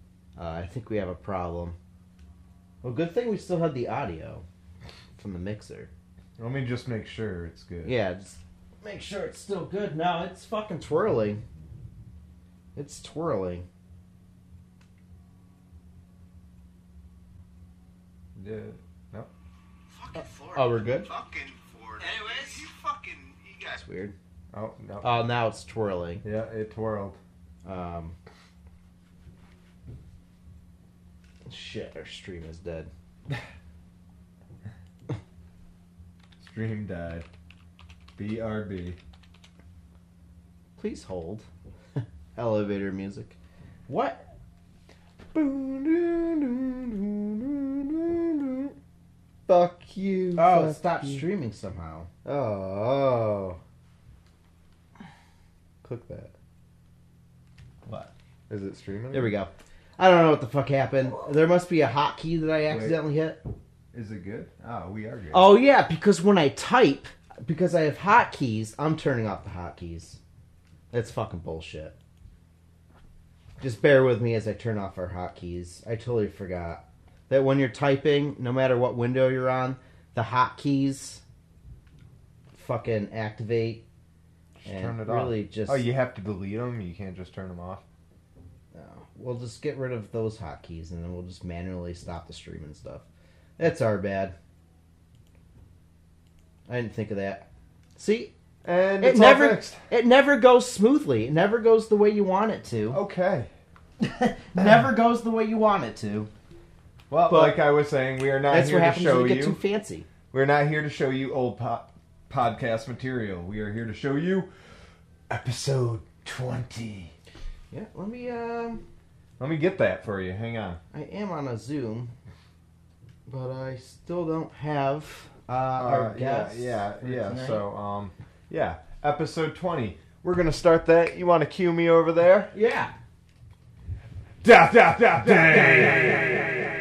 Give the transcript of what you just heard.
Uh, I think we have a problem. Well, good thing we still had the audio from the mixer. Let me just make sure it's good. Yeah, just make sure it's still good. No, it's fucking twirling. It's twirling. Yeah. No. Fucking Florida. Oh, we're good? Fucking Florida. Anyways, you fucking you guys. That's weird. Oh no. Oh, now it's twirling. yeah, it twirled. Um. Shit, our stream is dead. Stream died. BRB. Please hold. Elevator music. What? Fuck you. Oh, it fuck stopped you. streaming somehow. Oh. Click that. What? Is it streaming? There we go. I don't know what the fuck happened. There must be a hotkey that I accidentally hit. Is it good? Oh, we are good. Oh yeah, because when I type, because I have hotkeys, I'm turning off the hotkeys. That's fucking bullshit. Just bear with me as I turn off our hotkeys. I totally forgot that when you're typing, no matter what window you're on, the hotkeys fucking activate Just turn and it really off. just oh, you have to delete them. You can't just turn them off. No. uh, We'll just get rid of those hotkeys and then we'll just manually stop the stream and stuff. That's our bad. I didn't think of that. See, And it it's all never fixed. it never goes smoothly. It never goes the way you want it to. Okay. never goes the way you want it to. Well, But- like I was saying, we are not That's here what to happens show when you you. get too fancy. We're not here to show you old po- podcast material. We are here to show you episode 20. Yeah, let me um Let me get that for you. Hang on. I am on a Zoom, but I still don't have uh, Uh, our yeah, guest. yeah, for yeah. tonight. So, um, yeah, episode 20. We're going to start that. You want to cue me over there? yeah, Da, da, da, da,